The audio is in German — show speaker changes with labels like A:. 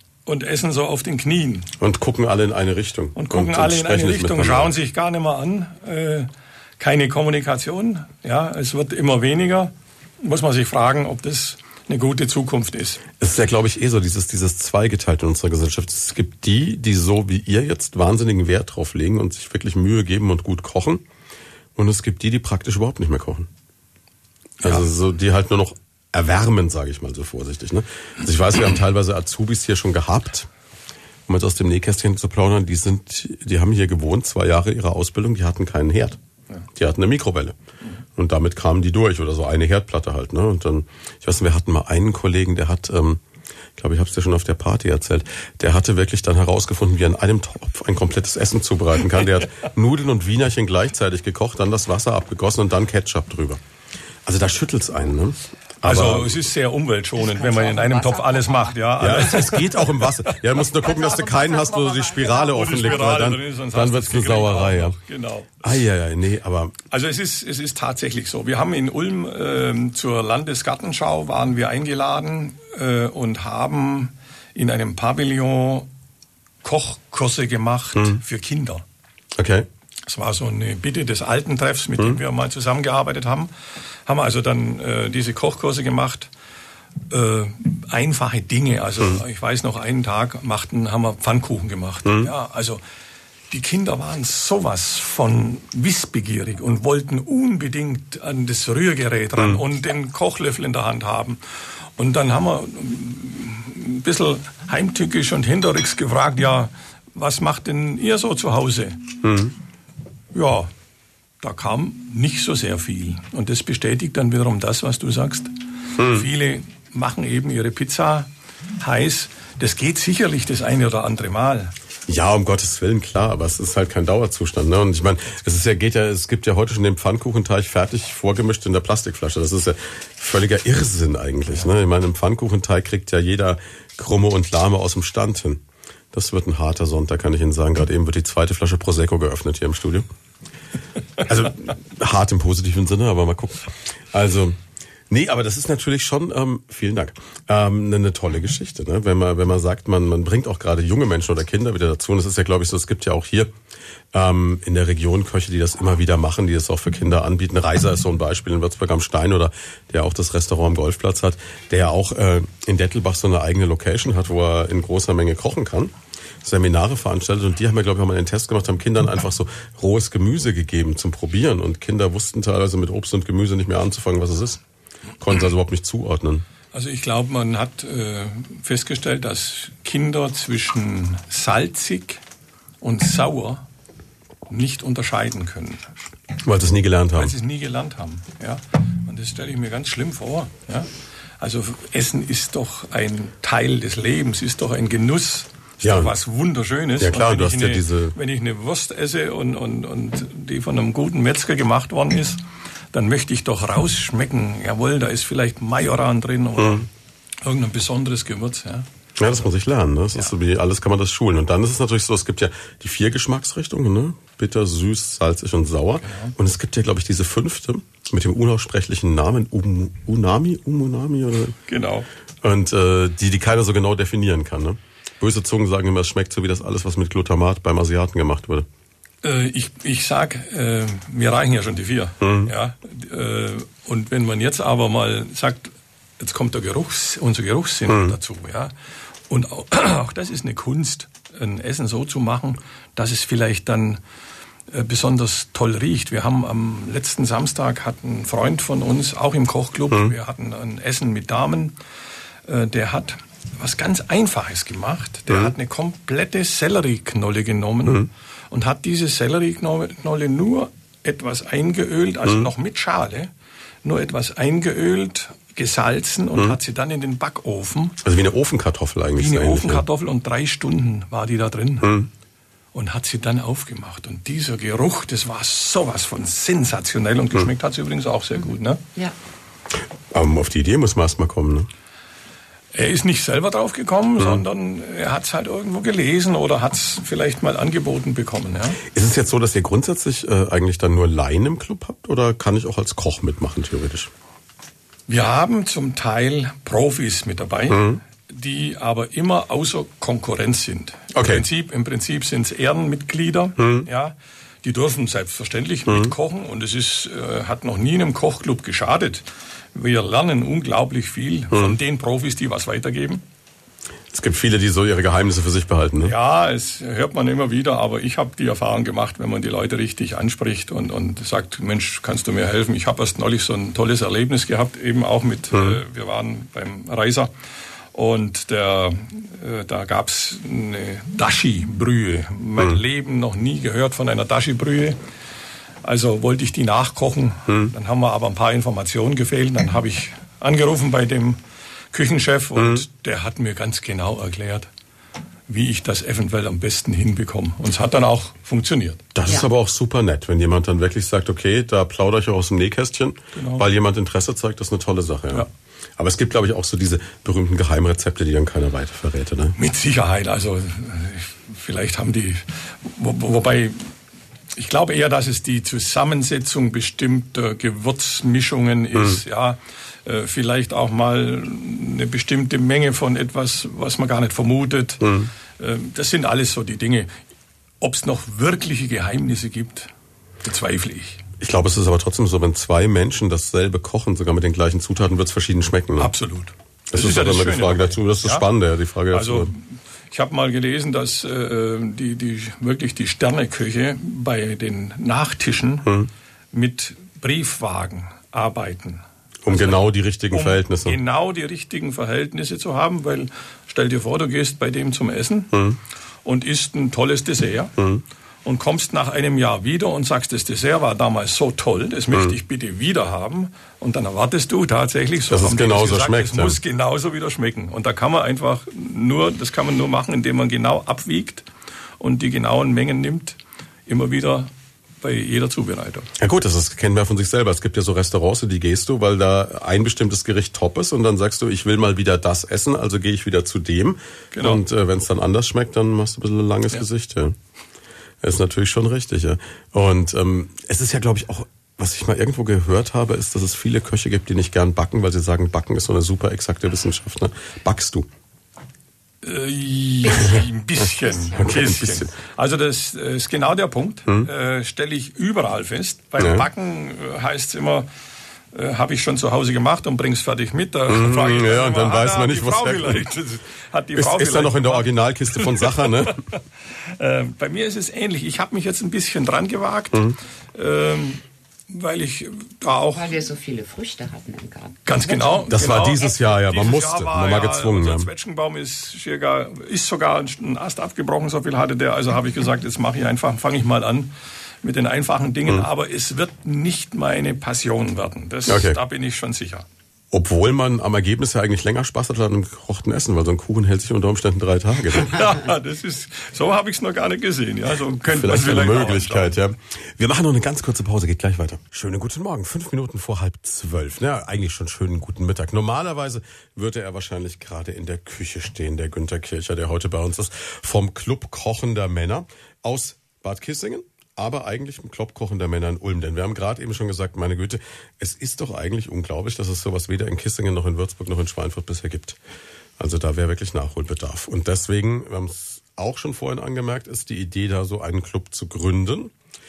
A: und essen so auf den Knien.
B: Und gucken alle in eine Richtung.
A: Und gucken und, alle und in eine Richtung, schauen sich gar nicht mehr an. Äh, keine Kommunikation. Ja, es wird immer weniger. Muss man sich fragen, ob das eine gute Zukunft ist.
B: Es ist ja, glaube ich, eh so dieses, dieses Zweigeteilte in unserer Gesellschaft. Es gibt die, die so wie ihr jetzt wahnsinnigen Wert drauf legen und sich wirklich Mühe geben und gut kochen. Und es gibt die, die praktisch überhaupt nicht mehr kochen. Also ja. so, die halt nur noch erwärmen, sage ich mal so vorsichtig. Ne? Also ich weiß, wir haben teilweise Azubis hier schon gehabt, um jetzt aus dem Nähkästchen zu plaudern, die sind, die haben hier gewohnt, zwei Jahre ihrer Ausbildung, die hatten keinen Herd. Die hatten eine Mikrowelle. Und damit kamen die durch oder so eine Herdplatte halt. Ne? Und dann, ich weiß nicht, wir hatten mal einen Kollegen, der hat, ähm, ich glaube, ich habe es dir schon auf der Party erzählt, der hatte wirklich dann herausgefunden, wie er in einem Topf ein komplettes Essen zubereiten kann. Der hat Nudeln und Wienerchen gleichzeitig gekocht, dann das Wasser abgegossen und dann Ketchup drüber. Also da schüttelt's einen, ne?
A: Also es ist sehr umweltschonend, wenn man in einem Topf alles macht, ja.
B: Ja, es, es, geht auch im Wasser. Ja, du musst nur gucken, dass du keinen hast, wo du die Spirale offen liegt, weil dann, dann wird's eine Sauerei, ja.
A: Genau.
B: Ah, ja, ja, nee, aber.
A: Also es ist, es ist tatsächlich so. Wir haben in Ulm ähm, zur Landesgartenschau waren wir eingeladen äh, und haben in einem Pavillon Kochkurse gemacht hm. für Kinder.
B: Okay.
A: Das war so eine Bitte des alten Treffs, mit hm. dem wir mal zusammengearbeitet haben haben wir also dann äh, diese Kochkurse gemacht. Äh, einfache Dinge. Also mhm. ich weiß noch, einen Tag machten, haben wir Pfannkuchen gemacht. Mhm. Ja, also die Kinder waren sowas von wissbegierig und wollten unbedingt an das Rührgerät ran mhm. und den Kochlöffel in der Hand haben. Und dann haben wir ein bisschen heimtückisch und hinterrücks gefragt, ja, was macht denn ihr so zu Hause? Ja, da kam nicht so sehr viel. Und das bestätigt dann wiederum das, was du sagst. Hm. Viele machen eben ihre Pizza heiß. Das geht sicherlich das eine oder andere Mal.
B: Ja, um Gottes Willen, klar, aber es ist halt kein Dauerzustand. Ne? Und ich meine, es ist ja, geht ja, es gibt ja heute schon den Pfannkuchenteig fertig vorgemischt in der Plastikflasche. Das ist ja völliger Irrsinn eigentlich. Ne? Ich meine, im Pfannkuchenteig kriegt ja jeder Krumme und Lahme aus dem Stand hin. Das wird ein harter Sonntag, kann ich Ihnen sagen. Gerade eben wird die zweite Flasche Prosecco geöffnet hier im Studio. Also hart im positiven Sinne, aber mal gucken. Also Nee, aber das ist natürlich schon, ähm, vielen Dank, ähm, eine, eine tolle Geschichte, ne? wenn man wenn man sagt, man man bringt auch gerade junge Menschen oder Kinder wieder dazu. Und es ist ja, glaube ich, so, es gibt ja auch hier ähm, in der Region Köche, die das immer wieder machen, die es auch für Kinder anbieten. Reiser ist so ein Beispiel in Würzburg am Stein oder der auch das Restaurant am Golfplatz hat, der ja auch äh, in Dettelbach so eine eigene Location hat, wo er in großer Menge kochen kann. Seminare veranstaltet und die haben ja, glaube ich, auch mal einen Test gemacht, haben Kindern einfach so rohes Gemüse gegeben zum Probieren und Kinder wussten teilweise mit Obst und Gemüse nicht mehr anzufangen, was es ist. Konnten es also überhaupt nicht zuordnen.
A: Also ich glaube, man hat äh, festgestellt, dass Kinder zwischen salzig und sauer nicht unterscheiden können.
B: Weil sie es nie gelernt haben.
A: Weil sie es nie gelernt haben, ja. Und das stelle ich mir ganz schlimm vor, ja. Also Essen ist doch ein Teil des Lebens, ist doch ein Genuss. Ist ja. doch was Wunderschönes.
B: Ja klar,
A: du
B: hast
A: eine,
B: ja diese...
A: Wenn ich eine Wurst esse und, und, und die von einem guten Metzger gemacht worden ist, dann möchte ich doch rausschmecken, jawohl, da ist vielleicht Majoran drin oder mhm. irgendein besonderes Gewürz. Ja.
B: Ja, das muss ich lernen. Ne? Das ja. ist so wie alles kann man das schulen. Und dann ist es natürlich so, es gibt ja die vier Geschmacksrichtungen, ne? Bitter, süß, salzig und sauer. Genau. Und es gibt ja, glaube ich, diese fünfte mit dem unaussprechlichen Namen um, Unami, Umunami oder?
A: Genau.
B: Und äh, die, die keiner so genau definieren kann. Ne? Böse Zungen sagen immer, es schmeckt so wie das alles, was mit Glutamat beim Asiaten gemacht wurde.
A: Äh, ich, ich sag, äh, mir reichen ja schon die vier. Mhm. Ja, äh, und wenn man jetzt aber mal sagt, jetzt kommt der Geruchs, unser Geruchssinn mhm. dazu, ja, und auch, auch das ist eine Kunst, ein Essen so zu machen, dass es vielleicht dann äh, besonders toll riecht. Wir haben am letzten Samstag hat ein Freund von uns, auch im Kochclub, mhm. wir hatten ein Essen mit Damen, äh, der hat was ganz Einfaches gemacht. Der mhm. hat eine komplette Sellerieknolle genommen mhm. und hat diese Sellerieknolle nur etwas eingeölt, also mhm. noch mit Schale, nur etwas eingeölt, gesalzen und mhm. hat sie dann in den Backofen.
B: Also wie eine Ofenkartoffel eigentlich.
A: Wie eine Ofenkartoffel und drei Stunden war die da drin. Mhm. Und hat sie dann aufgemacht. Und dieser Geruch, das war sowas von sensationell. Und geschmeckt mhm. hat sie übrigens auch sehr gut. Ne?
C: Ja.
B: Aber auf die Idee muss man erst mal kommen. Ne?
A: Er ist nicht selber drauf gekommen, mhm. sondern er hat es halt irgendwo gelesen oder hat es vielleicht mal angeboten bekommen. Ja?
B: Ist es jetzt so, dass ihr grundsätzlich äh, eigentlich dann nur Laien im Club habt oder kann ich auch als Koch mitmachen, theoretisch?
A: Wir haben zum Teil Profis mit dabei. Mhm. Die aber immer außer Konkurrenz sind. Okay. Im Prinzip, im Prinzip sind es Ehrenmitglieder, mhm. ja, die dürfen selbstverständlich mhm. mitkochen und es ist, äh, hat noch nie einem Kochclub geschadet, wir lernen unglaublich viel mhm. von den Profis, die was weitergeben.
B: Es gibt viele, die so ihre Geheimnisse für sich behalten. Ne?
A: Ja, es hört man immer wieder, aber ich habe die Erfahrung gemacht, wenn man die Leute richtig anspricht und, und sagt, Mensch, kannst du mir helfen? Ich habe erst neulich so ein tolles Erlebnis gehabt, eben auch mit, mhm. äh, wir waren beim Reiser und der, äh, da gab's eine Dashi-Brühe. Mein mhm. Leben noch nie gehört von einer Dashi-Brühe. Also wollte ich die nachkochen. Hm. Dann haben wir aber ein paar Informationen gefehlt. Dann habe ich angerufen bei dem Küchenchef und hm. der hat mir ganz genau erklärt, wie ich das eventuell am besten hinbekomme. Und es hat dann auch funktioniert.
B: Das ja. ist aber auch super nett, wenn jemand dann wirklich sagt, okay, da plaudere ich auch aus dem Nähkästchen, genau. weil jemand Interesse zeigt, das ist eine tolle Sache. Ja. ja. Aber es gibt, glaube ich, auch so diese berühmten Geheimrezepte, die dann keiner weiter verrät, ne?
A: Mit Sicherheit. Also vielleicht haben die, wo, wobei ich glaube eher, dass es die Zusammensetzung bestimmter Gewürzmischungen mhm. ist, mhm. ja. Äh, vielleicht auch mal eine bestimmte Menge von etwas, was man gar nicht vermutet. Mhm. Äh, das sind alles so die Dinge. Ob es noch wirkliche Geheimnisse gibt, bezweifle ich.
B: Ich glaube, es ist aber trotzdem so, wenn zwei Menschen dasselbe kochen, sogar mit den gleichen Zutaten, wird es verschieden schmecken.
A: Ne? Absolut.
B: Das, das ist, ist ja immer die Frage dazu. Das ist ja? Spannende, die Frage
A: also, dazu. Ich habe mal gelesen, dass äh, die, die wirklich die Sterneküche bei den Nachtischen hm. mit Briefwagen arbeiten.
B: Um also, genau die richtigen
A: um
B: Verhältnisse.
A: Genau die richtigen Verhältnisse zu haben, weil stell dir vor, du gehst bei dem zum Essen hm. und isst ein tolles Dessert. Hm und kommst nach einem Jahr wieder und sagst, das Dessert war damals so toll, das möchte mhm. ich bitte wieder haben. Und dann erwartest du tatsächlich,
B: so dass es genauso gesagt, schmeckt.
A: Es ja. muss genauso wieder schmecken. Und da kann man einfach nur, das kann man nur machen, indem man genau abwiegt und die genauen Mengen nimmt, immer wieder bei jeder Zubereitung.
B: Ja gut, das ist, kennen wir von sich selber. Es gibt ja so Restaurants, in die gehst du, weil da ein bestimmtes Gericht top ist und dann sagst du, ich will mal wieder das essen, also gehe ich wieder zu dem. Genau. Und äh, wenn es dann anders schmeckt, dann machst du ein bisschen ein langes ja. Gesicht. Ja. Ist natürlich schon richtig, ja. Und ähm, es ist ja, glaube ich, auch, was ich mal irgendwo gehört habe, ist, dass es viele Köche gibt, die nicht gern backen, weil sie sagen, Backen ist so eine super exakte Wissenschaft. Ne? Backst du?
A: Äh, ein bisschen, okay, ein bisschen. Also das ist genau der Punkt. Hm? Äh, Stelle ich überall fest. Beim ja. Backen äh, heißt es immer, äh, habe ich schon zu Hause gemacht und bring's fertig mit. Da
B: mm, frage ich ja, und dann weiß man nicht, was Hat die ist, Frau ist da noch in der Originalkiste von Sacher, ne?
A: äh, bei mir ist es ähnlich. Ich habe mich jetzt ein bisschen dran gewagt. Mhm. Ähm, weil ich da auch.
C: Weil wir so viele Früchte hatten im Garten.
A: Ganz genau.
B: Das
A: genau.
B: war dieses Jahr, ja. Man musste, man war gezwungen.
A: Ja, Zwetschgenbaum ist, ist sogar ein Ast abgebrochen, so viel hatte der. Also habe ich gesagt, jetzt mache ich einfach, fange ich mal an mit den einfachen Dingen, mhm. aber es wird nicht meine Passion werden. Das, okay. Da bin ich schon sicher.
B: Obwohl man am Ergebnis ja eigentlich länger Spaß hat an einem gekochten Essen, weil so ein Kuchen hält sich unter Umständen drei Tage.
A: ja, das ist, so habe ich es noch gar nicht gesehen. Ja, so
B: könnte vielleicht, vielleicht eine Möglichkeit, ja. Wir machen noch eine ganz kurze Pause, geht gleich weiter. Schönen guten Morgen, fünf Minuten vor halb zwölf. Ja, eigentlich schon schönen guten Mittag. Normalerweise würde er wahrscheinlich gerade in der Küche stehen, der Günter Kircher, der heute bei uns ist, vom Club Kochender Männer aus Bad Kissingen aber eigentlich im Kloppkochen der Männer in Ulm. Denn wir haben gerade eben schon gesagt, meine Güte, es ist doch eigentlich unglaublich, dass es sowas weder in Kissingen noch in Würzburg noch in Schweinfurt bisher gibt. Also da wäre wirklich Nachholbedarf. Und deswegen, wir haben es auch schon vorhin angemerkt, ist die Idee, da so einen Club zu gründen.